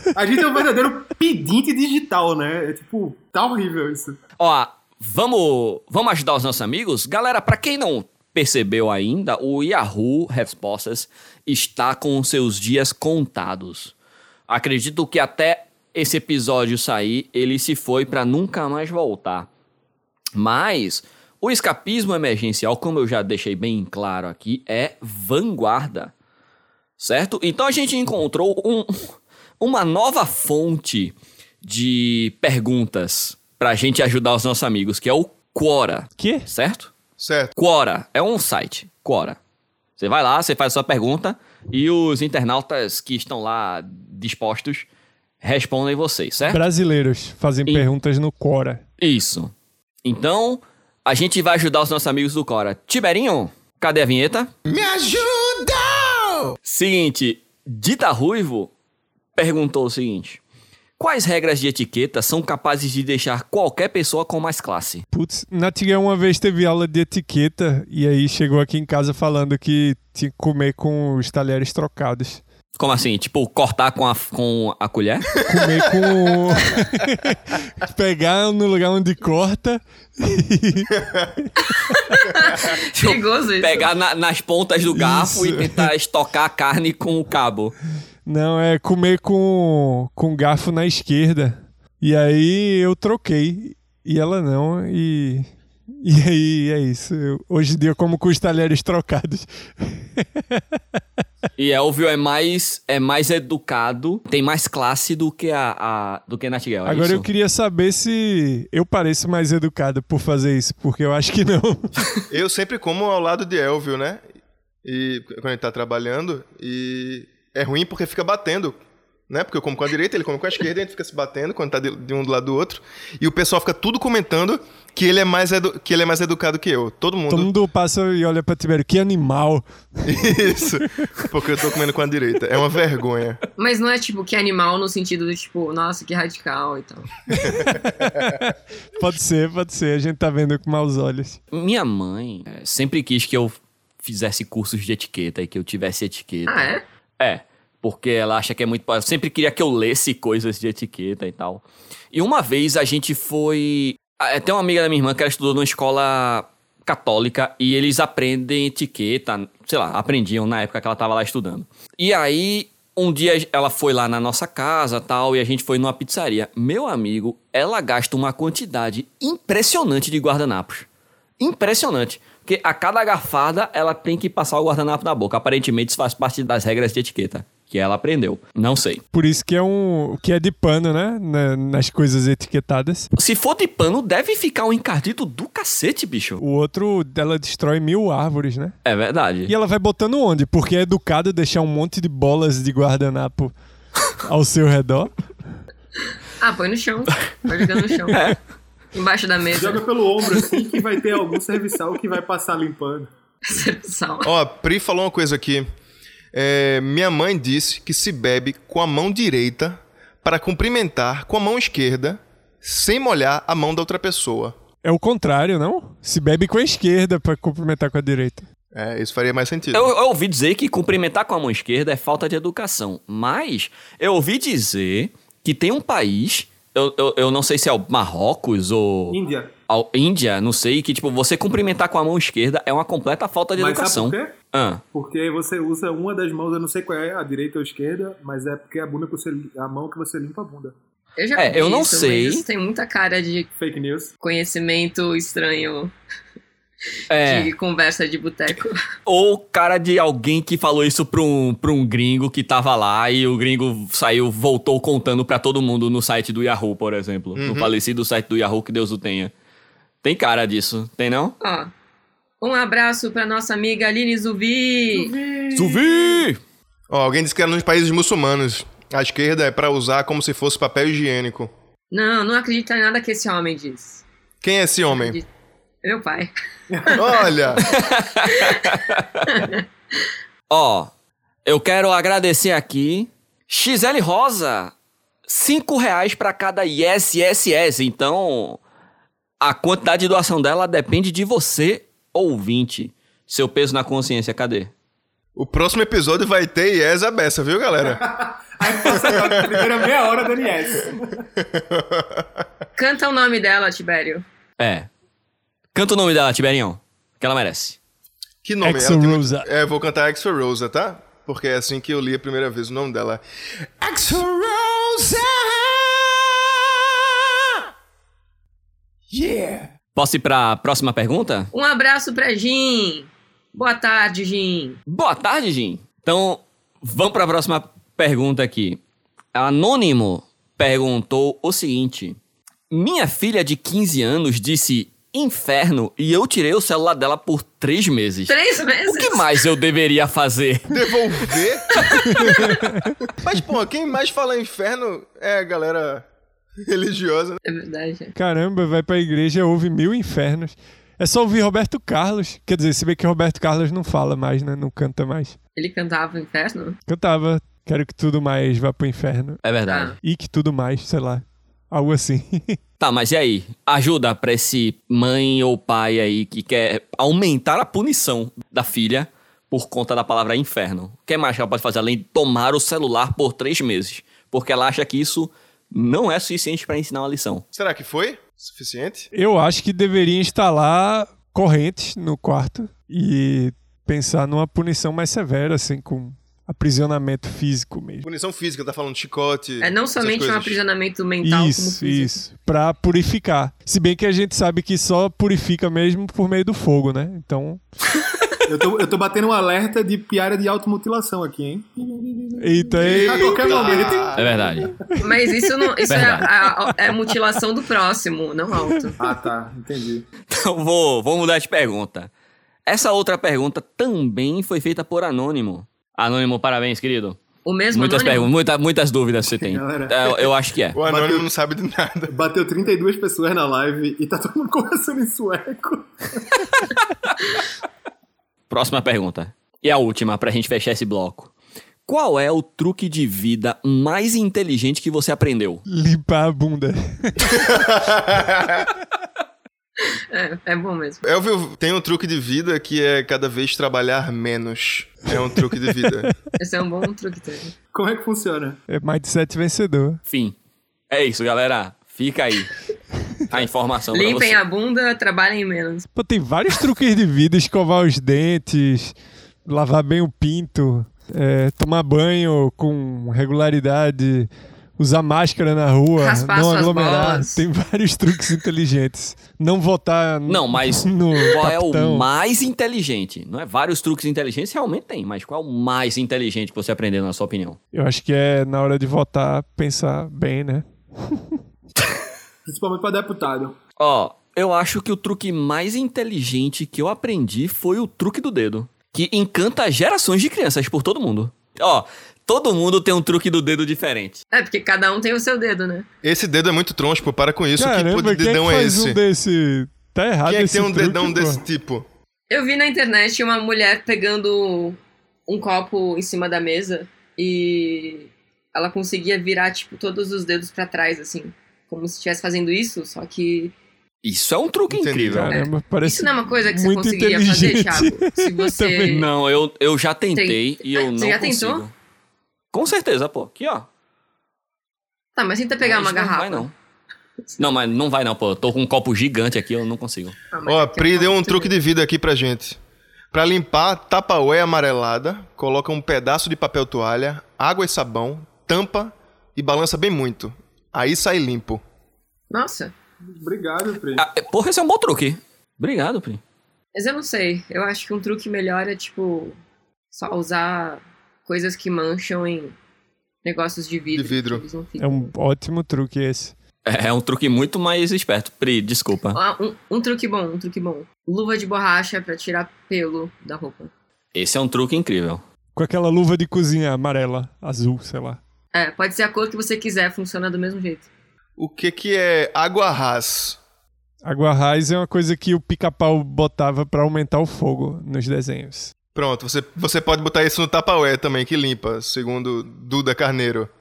A gente é um verdadeiro pedinte digital, né? É tipo, tá horrível isso. Ó, vamos, vamos ajudar os nossos amigos? Galera, pra quem não percebeu ainda, o Yahoo Respostas está com seus dias contados. Acredito que até esse episódio sair, ele se foi pra nunca mais voltar. Mas o escapismo emergencial, como eu já deixei bem claro aqui, é vanguarda. Certo? Então a gente encontrou um- uma nova fonte de perguntas pra gente ajudar os nossos amigos, que é o Quora, Que? certo? Certo. Quora é um site, Quora. Você vai lá, você faz a sua pergunta e os internautas que estão lá dispostos respondem vocês, certo? Brasileiros fazem E- perguntas no Quora. Isso. Então, a gente vai ajudar os nossos amigos do Cora. Tiberinho, cadê a vinheta? Me ajuda! Seguinte, Dita Ruivo perguntou o seguinte: Quais regras de etiqueta são capazes de deixar qualquer pessoa com mais classe? Putz, Natiga uma vez teve aula de etiqueta e aí chegou aqui em casa falando que tinha que comer com os talheres trocados. Como assim? Tipo, cortar com a, com a colher? Comer com. Pegar no lugar onde corta. Perigoso isso. Pegar na- nas pontas do garfo Isso. e tentar estocar a carne com o cabo. Não, é comer com, com garfo na esquerda. E aí eu troquei. E ela não. E. E aí é isso. Eu- hoje em dia eu como com os talheres trocados. E Elvio é mais, é mais educado, tem mais classe do que a, a- do que Natigel. É Agora isso? eu queria saber se eu pareço mais educado por fazer isso, porque eu acho que não. Eu sempre como ao lado de Elvio, né? E quando ele tá trabalhando. E é ruim porque fica batendo. Né? Porque eu como com a direita, ele come com a esquerda, a gente fica se batendo quando tá de, de um do lado do outro. E o pessoal fica tudo comentando que ele é mais, edu- que ele é mais educado que eu. Todo mundo. Todo mundo passa e olha pra Tibério, que animal. Isso. Porque eu tô comendo com a direita. É uma vergonha. Mas não é tipo que animal no sentido do tipo, nossa, que radical e tal. Pode ser, pode ser. A gente tá vendo com maus olhos. Minha mãe é, sempre quis que eu fizesse cursos de etiqueta e que eu tivesse etiqueta. Ah, é? É, porque ela acha que é muito. Eu sempre queria que eu lesse coisas de etiqueta e tal. E uma vez a gente foi. ah, Tem uma amiga da minha irmã que ela estudou numa escola católica e eles aprendem etiqueta, sei lá, aprendiam na época que ela tava lá estudando. E aí, um dia ela foi lá na nossa casa tal, e a gente foi numa pizzaria. Meu amigo, ela gasta uma quantidade impressionante de guardanapos. Impressionante. Porque a cada garfada, ela tem que passar o guardanapo na boca. Aparentemente, isso faz parte das regras de etiqueta que ela aprendeu. Não sei. Por isso que é um. que é de pano, né? Na- nas coisas etiquetadas. Se for de pano, deve ficar um encardido do cacete, bicho. O outro, ela destrói mil árvores, né? É verdade. E ela vai botando onde? Porque é educado deixar um monte de bolas de guardanapo ao seu redor. Ah, põe no chão. Vai jogando no chão. É. Embaixo da mesa. Joga pelo ombro, assim, que vai ter algum serviçal que vai passar limpando. Sal. Ó, a Pri falou uma coisa aqui. É, minha mãe disse que se bebe com a mão direita para cumprimentar com a mão esquerda sem molhar a mão da outra pessoa. É o contrário, não? Se bebe com a esquerda pra cumprimentar com a direita. É, isso faria mais sentido. Eu, eu ouvi dizer que cumprimentar com a mão esquerda é falta de educação. Mas eu ouvi dizer que tem um país, eu, eu, eu não sei se é o Marrocos ou Índia. a Índia, não sei, que tipo, você cumprimentar com a mão esquerda é uma completa falta de Mas educação. sabe por quê? Ah, Porque você usa uma das mãos, eu não sei qual é, a direita ou a esquerda, mas é porque é a bunda que você, a mão que você limpa a bunda. Eu já É, vi eu não isso, sei. mas isso tem muita cara de Fake news. conhecimento estranho é. de conversa de boteco. Ou cara de alguém que falou isso pra um, pra um gringo que tava lá e o gringo saiu, voltou contando pra todo mundo no site do Yahoo, por exemplo. No falecido site do Yahoo, que Deus o tenha. Tem cara disso, tem não? Ó. Um abraço pra nossa amiga Aline Zubi. Suvi! Ó, alguém disse que era nos países muçulmanos. A esquerda é para usar como se fosse papel higiênico. Não, não acredito em nada que esse homem diz. Quem é esse homem? Meu pai. Olha! Ó, eu quero agradecer aqui. XL Rosa, cinco reais pra cada yes, yes, yes. Então, a quantidade de doação dela depende de você, ouvinte. Seu peso na consciência, cadê? O próximo episódio vai ter IES a beça, viu, galera? Aí passa a primeira meia hora do NS. Canta o nome dela, Tibério. É. Canta o nome dela, Tiberinho. Que ela merece. Que nome Axl Ela tem- Rosa. É, eu vou cantar Exo Rosa, tá? Porque é assim que eu li a primeira vez o nome dela. Exo Rosa! Posso ir pra próxima pergunta? Um abraço pra Jim. Boa tarde, Jim. Boa tarde, Jim. Então, vamos pra próxima pergunta aqui. Anônimo perguntou o seguinte: Minha filha de 15 anos disse inferno e eu tirei o celular dela por três meses. Três meses. O que mais eu deveria fazer? Devolver? Mas, pô, quem mais fala inferno é a galera religiosa. É verdade. Caramba, vai pra igreja, ouve mil infernos. É só ouvir Roberto Carlos. Quer dizer, se bem que Roberto Carlos não fala mais, né? Não canta mais. Ele cantava Inferno? Cantava. Quero que tudo mais vá pro inferno. É verdade. E que tudo mais, sei lá. Algo assim. Tá, mas e aí? Ajuda pra esse mãe ou pai aí que quer aumentar a punição da filha por conta da palavra inferno. O que mais que ela pode fazer além de tomar o celular por três meses? Porque ela acha que isso não é suficiente para ensinar uma lição. Será que foi suficiente? Eu acho que deveria instalar correntes no quarto e pensar numa punição mais severa, assim, com aprisionamento físico mesmo. Punição física, tá falando chicote. É não essas somente um coisas. aprisionamento mental como isso, físico. isso. Pra purificar. Se bem que a gente sabe que só purifica mesmo por meio do fogo, né? Então. Eu tô, eu tô batendo um alerta de piada de automutilação aqui, hein? Hum. Eita, aí. A qualquer Eita! momento. É verdade. Mas isso não. Isso é, Verdade. a- a- é mutilação do próximo, não alto. Ah, tá. Entendi. Então vou, vou mudar de pergunta. Essa outra pergunta também foi feita por Anônimo. Anônimo, parabéns, querido. O mesmo Muitas anônimo? perguntas, muita- muitas dúvidas você tem. Galera. Eu, eu acho que é. um O anônimo Bateu- não sabe de nada. Bateu 32 pessoas na live e tá todo mundo conversando em sueco. Próxima pergunta. E a última, pra gente fechar esse bloco. Qual é o truque de vida mais inteligente que você aprendeu? Limpar a bunda. É, é bom mesmo. Eu vi, tem um truque de vida que é cada vez trabalhar menos. É um truque de vida. Esse é um bom truque também. Como é que funciona? É mindset vencedor. Fim. É isso, galera. Fica aí. A informação pra Limpem você. a bunda, trabalhem menos. Pô, tem vários truques de vida: escovar os dentes, lavar bem o pinto, é, tomar banho com regularidade, usar máscara na rua, Raspar não suas aglomerar. bolas. Tem vários truques inteligentes. Não votar n- Não, mas no. Qual é capitão. o mais inteligente? Não é vários truques inteligentes, realmente tem, mas qual é o mais inteligente que você aprendeu, na sua opinião? Eu acho que é na hora de votar pensar bem, né? Principalmente pra deputado. Ó, eu acho que o truque mais inteligente que eu aprendi foi o truque do dedo, que encanta gerações de crianças por todo mundo. Ó, todo mundo tem um truque do dedo diferente. É, porque cada um tem o seu dedo, né? Esse dedo é muito troncho, pô. Para com isso. que Caramba, tipo de quem é que dedão é, faz esse? um desse? Tá errado Quem é que esse tem um truque, dedão pô. desse tipo? Eu vi na internet uma mulher pegando um copo em cima da mesa e ela conseguia virar, tipo, todos os dedos pra trás, assim. Como se estivesse fazendo isso, só que. Isso é um truque Entendi. incrível. Caramba, parece Isso não é uma coisa que você muito conseguiria fazer, inteligente. Thiago. Se você. Também Não, eu, eu já tentei e eu Você não já consigo. tentou? Com certeza, pô. Aqui, ó. Tá, mas tenta pegar Mas uma Não vai, garrafa. não. Não, mas não vai não, pô. Eu tô com um copo gigante aqui, eu não consigo. Ah, mas Ó, a é que Pri eu deu um gosto truque dele. de vida aqui pra gente. Pra limpar, tapaué amarelada, coloca um pedaço de papel toalha, água e sabão, tampa e balança bem muito. Aí sai limpo. Nossa, Obrigado, Pri. Ah, é- porra, esse é um bom truque. Obrigado, Pri. mas eu não sei. Eu acho que um truque melhor é, tipo, só usar coisas que mancham em negócios de vidro. De vidro. que eles não É ficam. um ótimo truque esse. É, é um truque muito mais esperto. Pri, desculpa. Ah, um, um truque bom, um truque bom. Luva de borracha pra tirar pelo da roupa. Esse é um truque incrível. Com aquela luva de cozinha amarela, azul, sei lá. É, pode ser a cor que você quiser, funciona do mesmo jeito. O que que é água ras? Água raiz é uma coisa que o pica-pau botava pra aumentar o fogo nos desenhos. Pronto, você, você pode botar isso no tapaué também, que limpa, segundo Duda Carneiro.